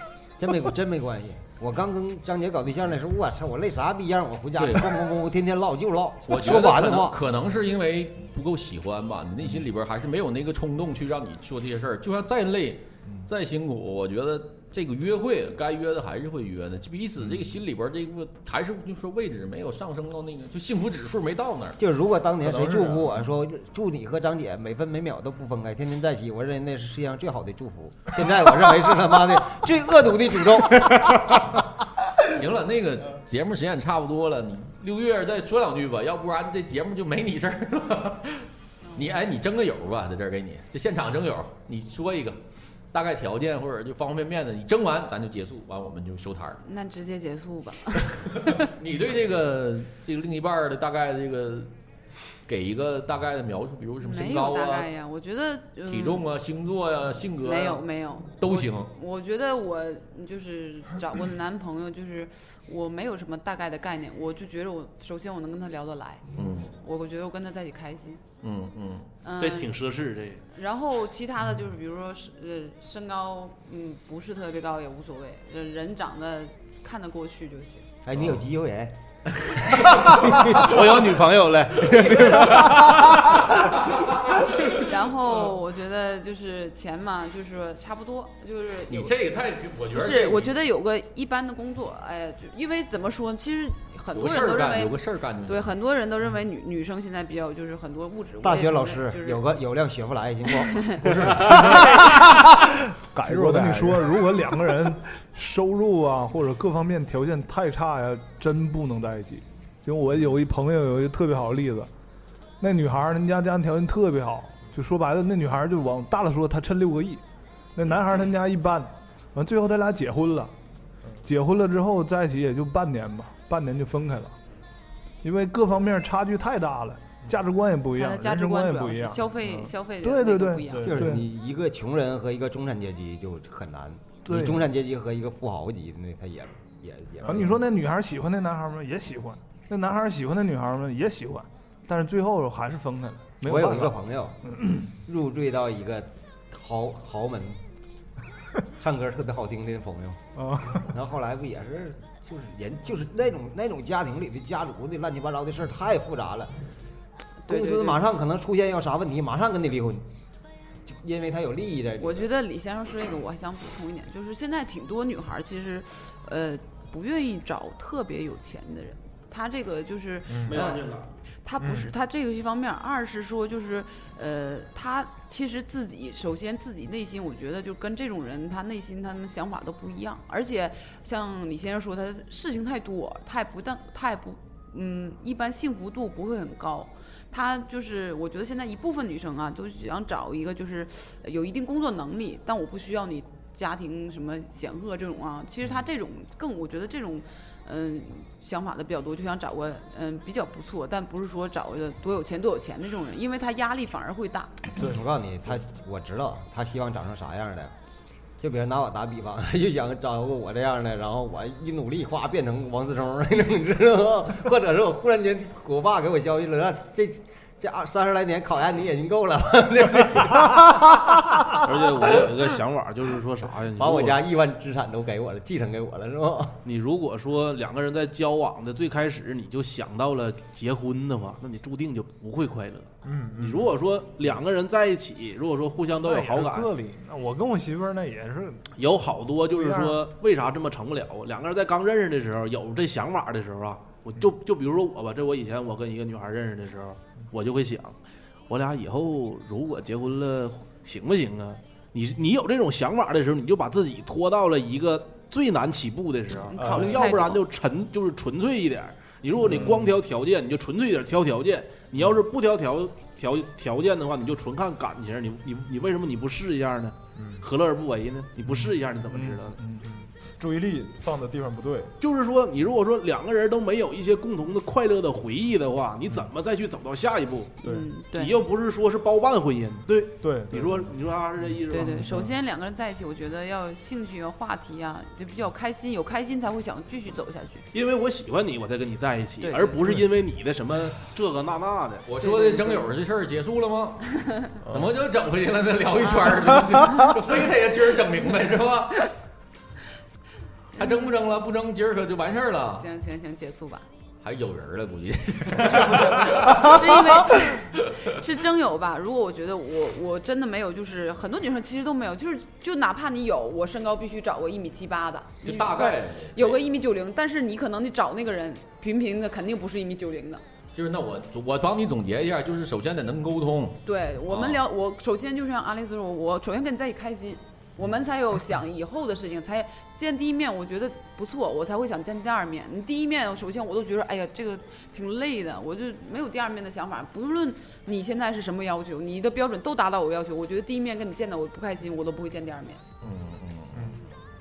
真没真没关系。我刚跟张姐搞对象那时候，我操，我累啥逼样？我回家咣对咣咣，天天唠就唠。我觉说得不完可的能话，可能是因为不够喜欢吧，你内心里边还是没有那个冲动去让你做这些事儿。就算再累、嗯再辛苦，我觉得这个约会该约的还是会约的，彼此嗯这个心里边这个还是就说位置没有上升到那个，就幸福指数没到那儿。就是如果当年可谁能是祝福啊我说祝你和张姐每分每秒都不分开，天天在一起，我认为那是世界上最好的祝福。现在我认为是他 妈的最恶毒的诅咒。行了，那个节目时间也差不多了，你六月再说两句吧，要不然这节目就没你事儿了。 你哎，你征个友吧，在这儿给你，这现场征友，你说一个大概条件或者就方方面面的，你征完咱就结束，完我们就收摊儿。那直接结束吧。你对这个这个另一半儿的大概这个给一个大概的描述，比如什么没身有高大啊概、呀，我觉得、嗯、体重啊、星座呀、性格、啊、没有没有都我行。我觉得我就是找过的男朋友，就是我没有什么大概的概念，我就觉得我首先我能跟他聊得来，嗯我我觉得我跟他在一起开心，嗯嗯，嗯，这挺奢侈这个。然后其他的就是比如说是呃身高嗯不是特别高也无所谓，人人长得看得过去就 行。哎，你有机会哎，我有女朋友了，然嗯后我觉得就是钱嘛，就是说差不多，就是有 你这个太，我不觉得是，我觉得得有个一般的工作，哎，就因为怎么说，其实很有多个事人都儿认干，有为，个事儿干就对，很多人都认为女女生现在比较就是很多物质，大物质学老层师面就是有个有辆雪佛兰，行 不？其改实过我跟来你 说，，如果两个人收入啊或者各方面条件太差呀，真不能在一起。就我有一朋友有一个特别好的例子，那女孩儿人家家庭条件特别好，就说白了，那女孩儿就往大了说，她趁六个亿，那男孩儿他家一般，完最后他俩结婚了，结婚了之后在一起也就半年吧，半年就分开了，因为各方面差距太大了，价值观也不一他样的，哎价人值生观观主也要不一是样，嗯消费消费的对那对个对不一样。对就是你一个穷人和一个中产阶级就很难，对你中产阶级和一个富豪级的那他也也也然。后啊你说那女孩喜欢那男孩吗？也喜欢。那男孩喜欢那女孩吗？也喜欢。但是最后还是分开了。没我有有办一个法。朋 友入赘到一个豪豪门，唱歌特别好听的朋友啊，然后后来不也是就是人就是那种那种家庭里的家族的乱七八糟的事儿太复杂了，对对公司对马上可能出现要啥问题，马上跟你离婚，就因为他有利益在里面。我觉得李先生说这个，我还想补充一点，就是现在挺多女孩儿其实，呃，不愿意找特别有钱的人。她这个就是，嗯没呃看见了。他不是他这个一方面，二是说就是呃，他其实自己首先自己内心，我觉得就跟这种人他内心他们想法都不一样，而且像李先生说，他事情太多，他也不但他也不嗯，一般幸福度不会很高。他就是，我觉得现在一部分女生啊，都想找一个就是呃有一定工作能力，但我不需要你家庭什么显赫这种啊。其实他这种更，我觉得这种，嗯、想法的比较多，就想找个嗯、比较不错，但不是说找一个多有钱多有钱的这种人，因为他压力反而会大。我告诉你，他我知道他希望长成啥样的。就比如拿我打比方， 就想找个我这样的，然后我一努力，哗变成王思聪那种， 你知道吗？或者是我忽然间，我爸给我消息了，这这二三十来年考验你也经够了， 而且我有一个想法，就是说啥呀？你把如我果家亿万资产都给我了，继承给我了，是吧？你如果说两个人在交往的最开始你就想到了结婚的话，那你注定就不会快乐。嗯你如果说两个人在一起，如果说互相都有好感，个例。那我跟我媳妇儿那也是，有好多就是说为啥这么成不了？两个人在刚认识的时候有这想法的时候啊，我就嗯就比如说我吧，这我以前我跟一个女孩认识的时候，我就会想，我俩以后如果结婚了行不行啊？你你有这种想法的时候，你就把自己拖到了一个最难起步的时候，你嗯考虑要太嗯不然多就纯就是纯粹一点儿。你如果你光挑条件，你就纯粹一点儿挑条件；你要是不挑条条条件的话，你就纯看感嗯情。你你你为什么你不试一下呢？何乐而不为呢？你不试一下，你怎么知道呢？嗯嗯注意力放的地方不对。就是说，你如果说两个人都没有一些共同的快乐的回忆的话，你怎么再去走到下一步？对嗯，你对。又不是说是包办婚姻，对？对，对你说，嗯你说他是这意思对吧？对，首先两个人在一起，我觉得要有兴趣啊、话题啊，就比较开心，有开心才会想继续走下去。因为我喜欢你，我才跟你在一起对，而不是因为你的什么这个那那的。我说的整友这事儿结束 了吗？怎么就整回去了呢？聊一圈儿，这这 非得今儿整明白是吧？还争不争了？不争，今儿可就完事儿啊了。行行行，结 束吧。还有人了，估计 是因为 是真有吧？如果我觉得我我真的没有，就是很多女生其实都没有，就是就哪怕你有，我身高必须找个一米七八的，就大概有个一米九零，但是你可能你找那个人平平的，肯定不是一米九零的。就是那我我帮你总结一下，就是首先得能沟通，对哦我们聊，我首先就像啊阿丽斯说，我首先跟你在一起开心，我们才有想以后的事情，才见第一面，我觉得不错，我才会想见第二面。你第一面，首先我都觉得，哎呀，这个挺累的，我就没有第二面的想法。不论你现在是什么要求，你的标准都达到我要求，我觉得第一面跟你见到我不开心，我都不会见第二面。嗯嗯嗯，